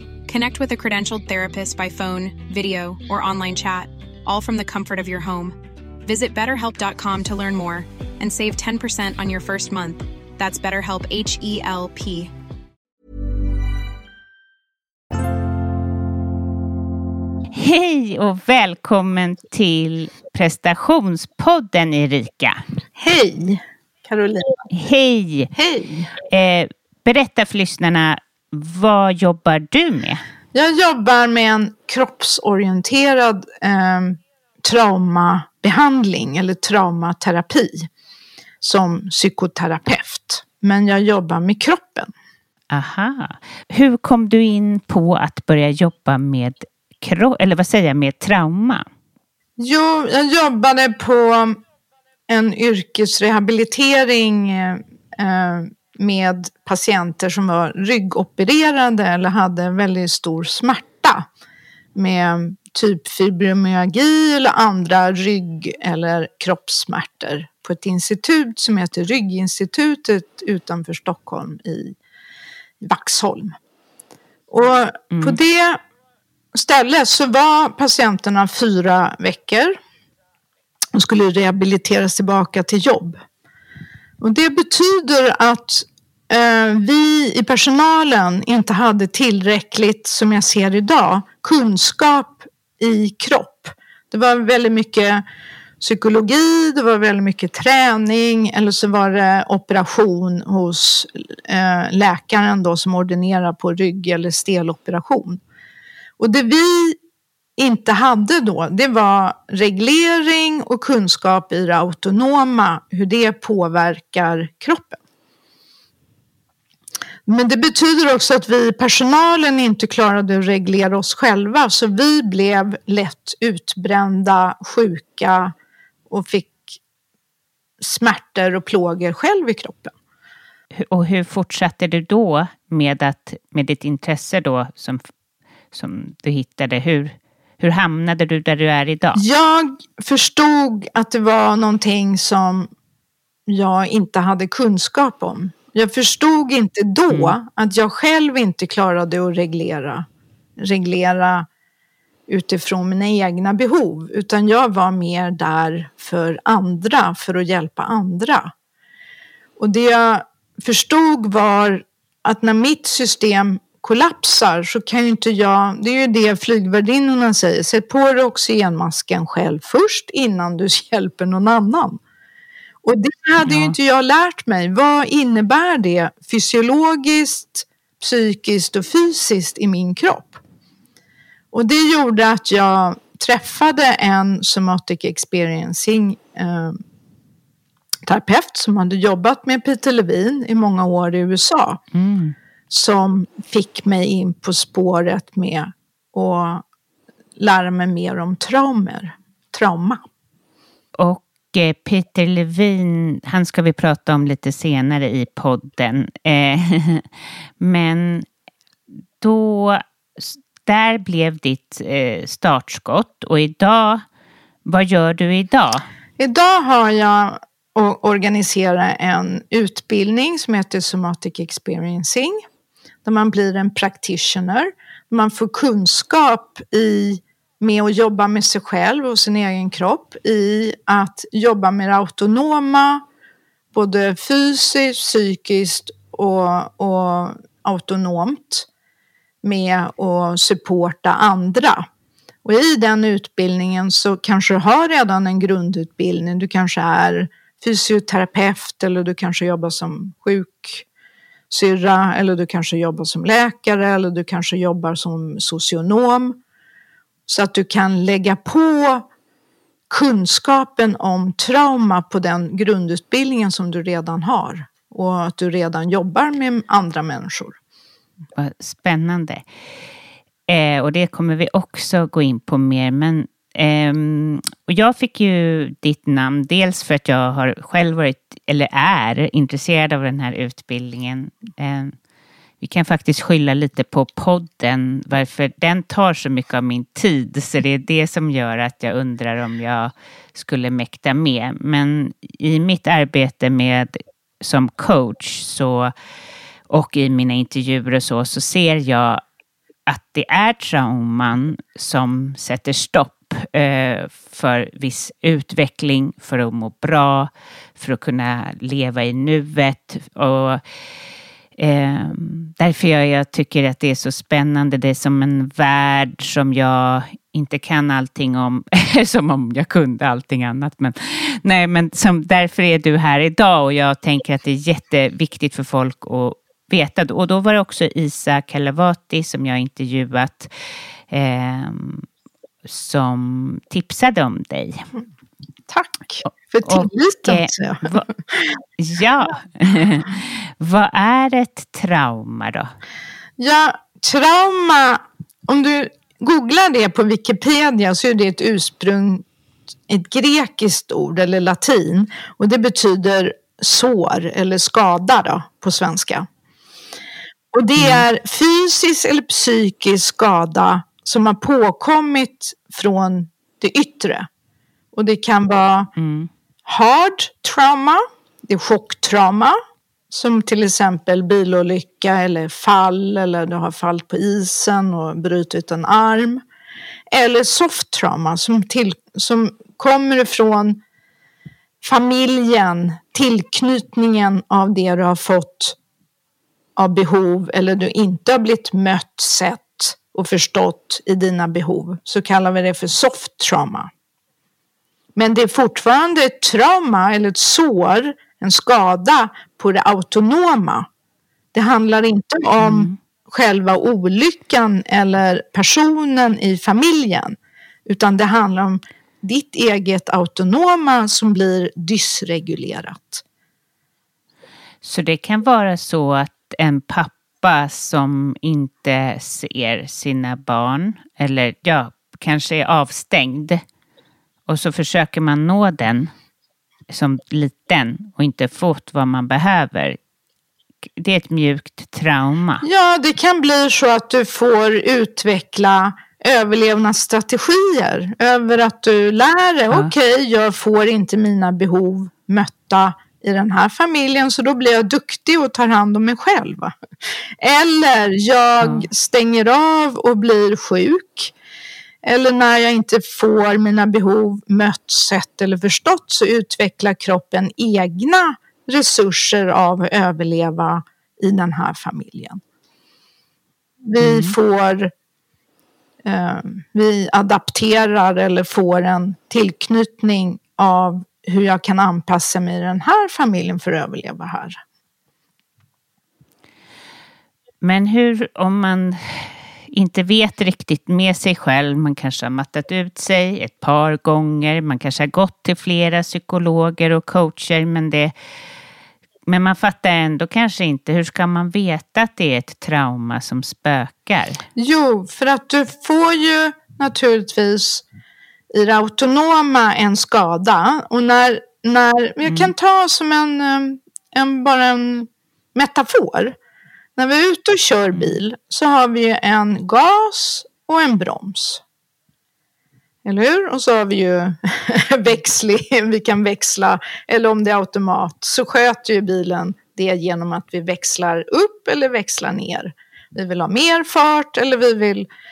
Connect with a credentialed therapist by phone, video, or online chat, all from the comfort of your home. Visit betterhelp.com to learn more and save 10% on your first month. That's BetterHelp H E L P. Hej och välkommen till prestationspodden Erika. Hej Carolina. Hej! Hej! Eh, berätta för lyssnarna, vad jobbar du med? Jag jobbar med en kroppsorienterad eh, traumabehandling eller traumaterapi som psykoterapeut. Men jag jobbar med kroppen. Aha. Hur kom du in på att börja jobba med, eller vad säger jag, med trauma? Jo, jag jobbade på en yrkesrehabilitering eh, med patienter som var ryggopererade eller hade en väldigt stor smärta med typ fibromyalgi eller andra rygg eller kroppssmärtor på ett institut som heter Rygginstitutet utanför Stockholm i Vaxholm. Och mm. på det stället så var patienterna fyra veckor och skulle rehabiliteras tillbaka till jobb. Och det betyder att eh, vi i personalen inte hade tillräckligt, som jag ser idag, kunskap i kropp. Det var väldigt mycket psykologi, det var väldigt mycket träning eller så var det operation hos eh, läkaren då som ordinerar på rygg eller steloperation. Och det vi inte hade då, det var reglering och kunskap i det autonoma, hur det påverkar kroppen. Men det betyder också att vi personalen inte klarade att reglera oss själva, så vi blev lätt utbrända, sjuka och fick smärtor och plågor själv i kroppen. Och hur fortsatte du då med, att, med ditt intresse då som, som du hittade? Hur, hur hamnade du där du är idag? Jag förstod att det var någonting som jag inte hade kunskap om. Jag förstod inte då mm. att jag själv inte klarade att reglera, reglera utifrån mina egna behov, utan jag var mer där för andra, för att hjälpa andra. Och det jag förstod var att när mitt system kollapsar så kan ju inte jag, det är ju det flygvärdinnorna säger, sätt på dig oxygenmasken själv först innan du hjälper någon annan. Och det hade ja. ju inte jag lärt mig. Vad innebär det fysiologiskt, psykiskt och fysiskt i min kropp. Och det gjorde att jag träffade en somatic experiencing eh, terapeut som hade jobbat med Peter Levine i många år i USA. Mm. Som fick mig in på spåret med att lära mig mer om traumer, trauma. Och eh, Peter Levin, han ska vi prata om lite senare i podden. Eh, men då, där blev ditt eh, startskott och idag, vad gör du idag? Idag har jag organiserat en utbildning som heter Somatic Experiencing. Där man blir en practitioner. Man får kunskap i med att jobba med sig själv och sin egen kropp i att jobba med det autonoma, både fysiskt, psykiskt och, och autonomt med att supporta andra. Och i den utbildningen så kanske du har redan en grundutbildning. Du kanske är fysioterapeut eller du kanske jobbar som syrra, eller du kanske jobbar som läkare eller du kanske jobbar som socionom. Så att du kan lägga på kunskapen om trauma på den grundutbildningen som du redan har och att du redan jobbar med andra människor. Vad spännande. Eh, och det kommer vi också gå in på mer. Men Um, och jag fick ju ditt namn dels för att jag har själv varit, eller är, intresserad av den här utbildningen. Um, vi kan faktiskt skylla lite på podden, varför den tar så mycket av min tid. Så det är det som gör att jag undrar om jag skulle mäkta med. Men i mitt arbete med som coach så, och i mina intervjuer och så, så ser jag att det är trauman som sätter stopp eh, för viss utveckling, för att må bra, för att kunna leva i nuet. Och Eh, därför jag, jag tycker att det är så spännande. Det är som en värld som jag inte kan allting om, som om jag kunde allting annat. Men, nej, men som, därför är du här idag och jag tänker att det är jätteviktigt för folk att veta. Och då var det också Isa Kalavati som jag intervjuat eh, som tipsade om dig. Tack för tilliten. Och, eh, ja. Vad är ett trauma då? Ja, trauma, om du googlar det på Wikipedia så är det ett ursprung, ett grekiskt ord eller latin och det betyder sår eller skada då, på svenska. Och det mm. är fysisk eller psykisk skada som har påkommit från det yttre. Och det kan vara mm. hard trauma, det är chocktrauma, som till exempel bilolycka eller fall eller du har fallit på isen och brutit en arm. Eller soft trauma som, till, som kommer ifrån familjen, tillknytningen av det du har fått av behov eller du inte har blivit mött, sett och förstått i dina behov. Så kallar vi det för soft trauma. Men det är fortfarande ett trauma eller ett sår, en skada på det autonoma. Det handlar inte om mm. själva olyckan eller personen i familjen, utan det handlar om ditt eget autonoma som blir dysregulerat. Så det kan vara så att en pappa som inte ser sina barn, eller ja, kanske är avstängd, och så försöker man nå den som liten och inte fått vad man behöver. Det är ett mjukt trauma. Ja, det kan bli så att du får utveckla överlevnadsstrategier över att du lär dig, ja. okej, okay, jag får inte mina behov mötta i den här familjen så då blir jag duktig och tar hand om mig själv. Eller jag ja. stänger av och blir sjuk eller när jag inte får mina behov mött, sett eller förstått så utvecklar kroppen egna resurser av att överleva i den här familjen. Vi mm. får eh, vi adapterar eller får en tillknytning av hur jag kan anpassa mig i den här familjen för att överleva här. Men hur om man inte vet riktigt med sig själv, man kanske har mattat ut sig ett par gånger, man kanske har gått till flera psykologer och coacher, men det men man fattar ändå kanske inte, hur ska man veta att det är ett trauma som spökar? Jo, för att du får ju naturligtvis i det autonoma en skada. Och när, när jag kan mm. ta som en, en, bara en metafor. När vi är ute och kör bil så har vi en gas och en broms. Eller hur? Och så har vi ju växling, vi kan växla, eller om det är automat så sköter ju bilen det genom att vi växlar upp eller växlar ner. Vi vill ha mer fart eller vi vill